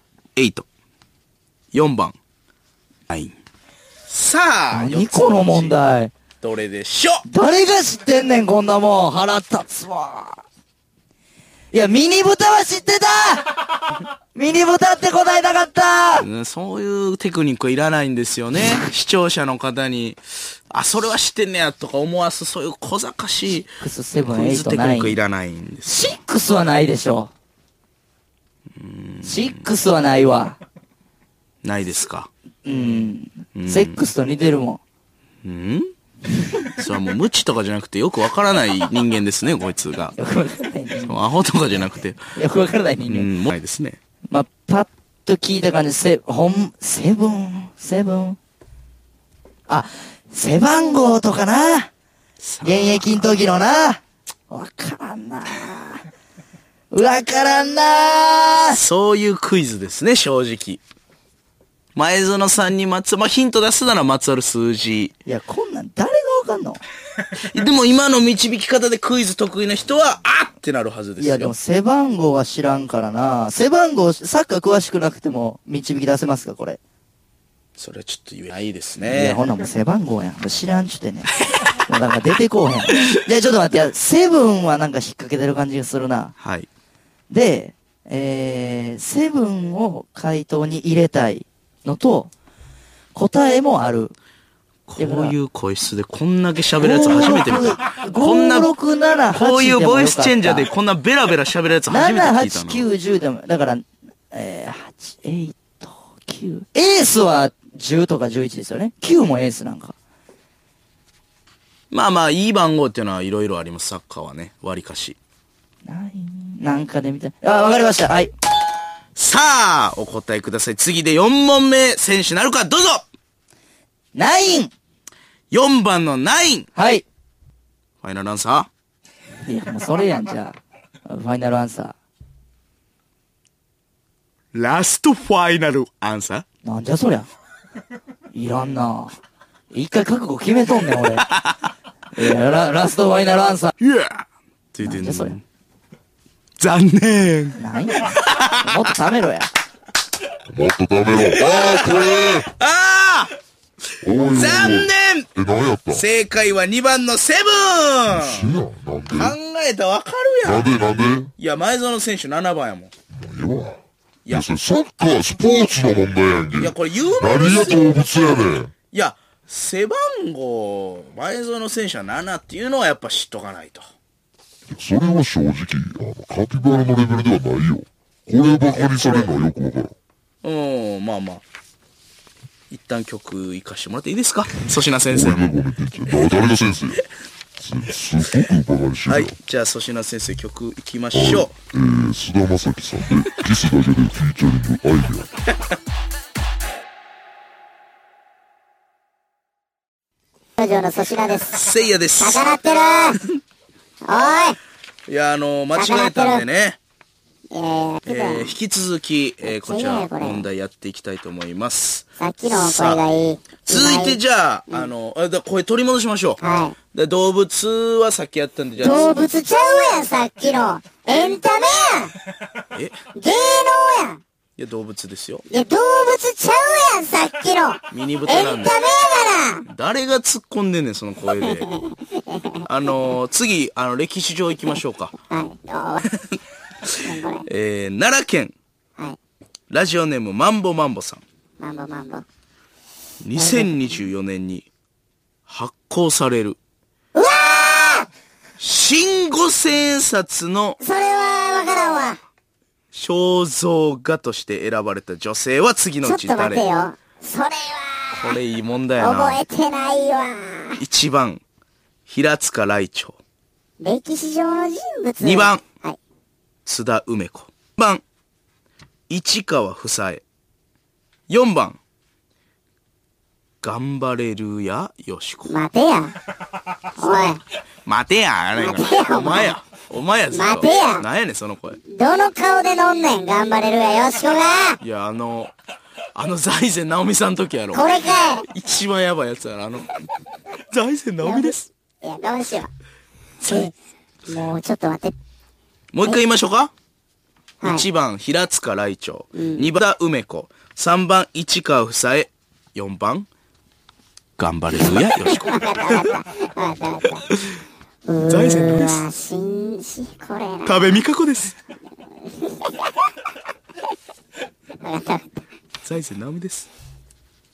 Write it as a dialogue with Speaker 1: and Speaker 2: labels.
Speaker 1: エイト、4番、ナイン。さあ、
Speaker 2: あ
Speaker 1: 四
Speaker 2: 何
Speaker 1: つのうち
Speaker 2: この問。題。
Speaker 1: どれでしょう
Speaker 2: 誰が知ってんねん、こんなもん。腹立つわ。いや、ミニ豚は知ってたミニ豚って答えたかった
Speaker 1: うんそういうテクニックはいらないんですよね。視聴者の方に、あ、それは知ってんねやとか思わす、そういう小賢しい
Speaker 2: クスセブン
Speaker 1: ク
Speaker 2: エ
Speaker 1: イ
Speaker 2: イ
Speaker 1: ズ
Speaker 2: ト
Speaker 1: テク
Speaker 2: ナ
Speaker 1: ニ
Speaker 2: イ
Speaker 1: ックい
Speaker 2: ン。
Speaker 1: らないんです。
Speaker 2: シックスはないでしょ。シックスはないわ。
Speaker 1: ないですか。
Speaker 2: うん。セックスと似てるもん。
Speaker 1: うん それはもう無知とかじゃなくてよくわからない人間ですね、こいつが。
Speaker 2: よくわからない人
Speaker 1: アホとかじゃなくて。
Speaker 2: 間。よくわからないう人間。
Speaker 1: ん、もうないですね。
Speaker 2: まあ、パッと聞いた感じ、セ、ほん、セブン、セブン。あ、背番号とかな。
Speaker 1: さあ
Speaker 2: 現役の時のな。わからんな。わからんな。
Speaker 1: そういうクイズですね、正直。前園さんにまつ、まあ、ヒント出すならまつわる数字。
Speaker 2: いや、こんなん誰がわかんの
Speaker 1: でも今の導き方でクイズ得意な人は、あっってなるはずで
Speaker 2: い
Speaker 1: すよ。
Speaker 2: や、でも背番号は知らんからな。背番号、サッカー詳しくなくても導き出せますか、これ。
Speaker 1: それはちょっと言えないです
Speaker 2: い
Speaker 1: ね
Speaker 2: や、。ほなもう背番号やん。知らんちゅってね。もうなんか出てこうへん。じゃあちょっと待っていや、セブンはなんか引っ掛けてる感じがするな。
Speaker 1: はい。
Speaker 2: で、えー、セブンを回答に入れたいのと、答えもある。
Speaker 1: こういう声質でこんだけ喋るやつ初めて見た。こんな、こ
Speaker 2: 5678
Speaker 1: ういうボイスチェンジャーで
Speaker 2: で
Speaker 1: こんなベラベラ喋るやつ初めて聞いたな。
Speaker 2: 7890でも、だから、えー、8、8、9。エースは10とか11ですよね。9もエースなんか。
Speaker 1: まあまあ、いい番号っていうのはいろいろあります、サッカーはね。割りかし。
Speaker 2: 9なんかでみたいな。あ、わかりました。はい。
Speaker 1: さあ、お答えください。次で4問目、選手なるか、どうぞ
Speaker 2: ナイン
Speaker 1: !4 番のナイン
Speaker 2: はい。
Speaker 1: ファイナルアンサ
Speaker 2: いや、もうそれやん、じゃあ。ファイナルアンサー。
Speaker 1: ーラストファイナルアンサ
Speaker 2: なんじゃそりゃ。いらんな一回覚悟決めとんねん、 俺。いやララストファイナルアンサー。
Speaker 1: ーいやって言って
Speaker 2: なん
Speaker 1: ん
Speaker 2: じゃそり
Speaker 1: の。残念。
Speaker 2: ゃ。なんや。もっと貯めろや。
Speaker 3: もっとダメろ。ああ、これ
Speaker 1: ああ
Speaker 3: おいおいおい
Speaker 1: 残念
Speaker 3: え、何やったん
Speaker 1: 正解は2番のセブ
Speaker 3: 死
Speaker 1: ン
Speaker 3: やん。なんで
Speaker 1: 考えたらわかるや。
Speaker 3: なんんでなんでもう
Speaker 1: いや、前園選手7番やもん。
Speaker 3: ええわ。い
Speaker 1: や
Speaker 3: や、それサッカー、スポーツの問題やんけ。
Speaker 1: いや、これ有名
Speaker 3: 何
Speaker 1: で
Speaker 3: が
Speaker 1: すよ。
Speaker 3: 動物やねん。
Speaker 1: いや、背番号、前園選手は7っていうのはやっぱ知っとかないと。
Speaker 3: それは正直、あの、カピバラのレベルではないよ。これバカにされるのはよくわからん。
Speaker 1: うん、まあまあ。一旦曲行かしてもらっていいですか粗品先
Speaker 3: ご
Speaker 1: 生
Speaker 3: めん。ね、ごめんね。だ誰が先生やす、すっごくバカにして
Speaker 1: は
Speaker 3: る
Speaker 1: い
Speaker 3: よ。。
Speaker 1: じゃあ粗品先生曲行きましょう。
Speaker 3: えー、菅田将暉さんで、キスだけでフィーチャリングアイデア。
Speaker 4: ラジオの粗品です。
Speaker 1: せいやです。
Speaker 4: 逆らってるおい
Speaker 1: いや、あの、間違えたんでね。
Speaker 4: えー、
Speaker 1: えー、引き続き、えー、こち
Speaker 4: めっちゃ嫌
Speaker 1: ら
Speaker 4: やこれ
Speaker 1: 問題やっていきたいと思います。
Speaker 4: さっきの声がいい。
Speaker 1: 続いて
Speaker 4: て、
Speaker 1: じゃあ、あの、あだ声取り戻しましょう。
Speaker 4: は
Speaker 1: で動物はさっきやったんで、じゃあ、
Speaker 4: 動物ちゃうやん、さっきの。エンタメやん
Speaker 1: え
Speaker 4: 芸能やん
Speaker 1: いや、動物ですよ。
Speaker 4: いや、動物ちゃうやん、さっきの。
Speaker 1: ミニブタ
Speaker 4: エン
Speaker 1: な
Speaker 4: タ
Speaker 1: ん
Speaker 4: メ
Speaker 1: で
Speaker 4: や。から
Speaker 1: 誰が突っ込んでんねん、その声 で。あの、次、あの、歴史上行きましょうか。
Speaker 4: はい、おーなんこれ。
Speaker 1: えー、奈良県、
Speaker 4: はい、
Speaker 1: ラジオネーム、マンボマンボさん。
Speaker 4: マンボマンボ。
Speaker 1: 2024年に発行される。新五千円札の
Speaker 4: それは、わからんわ。
Speaker 1: 肖像画として選ばれた女性は次の
Speaker 4: ちょ
Speaker 1: う
Speaker 4: っ
Speaker 1: ち
Speaker 4: と
Speaker 1: 誰
Speaker 4: 待て
Speaker 1: こ
Speaker 4: よ。それは、
Speaker 1: れいい問題や
Speaker 4: 覚
Speaker 1: な
Speaker 4: え。てないわ。
Speaker 1: 1番、平塚雷鳥。
Speaker 4: 歴史上の人物。
Speaker 1: 2番、
Speaker 4: はい。
Speaker 1: 津田梅子。3番、市川房枝。4番、頑張れるやよしこ。
Speaker 4: 待て や。お
Speaker 1: 待てや、あれ
Speaker 4: 待てや
Speaker 1: お前や。お前や、ずっと
Speaker 4: 待てや
Speaker 1: なんやねん、その声。
Speaker 4: い、どの顔で飲んねん、頑張れるや、よしこが。
Speaker 1: いや、あの、あの財前直美さんの時やろ。
Speaker 4: これかい。
Speaker 1: 一番やばいやつやろ、あの。財前直美です。
Speaker 4: いや、どうしよう。えもうちょっと待って。
Speaker 1: もう一回言いましょうか。
Speaker 4: はい。
Speaker 1: 1番、平塚雷鳥。2番、梅子。3番、市川房枝。4番、頑張れるや、よし こ。財前直美です。
Speaker 4: あ、しんし、これな。
Speaker 1: 多部未華子です。財前直美です。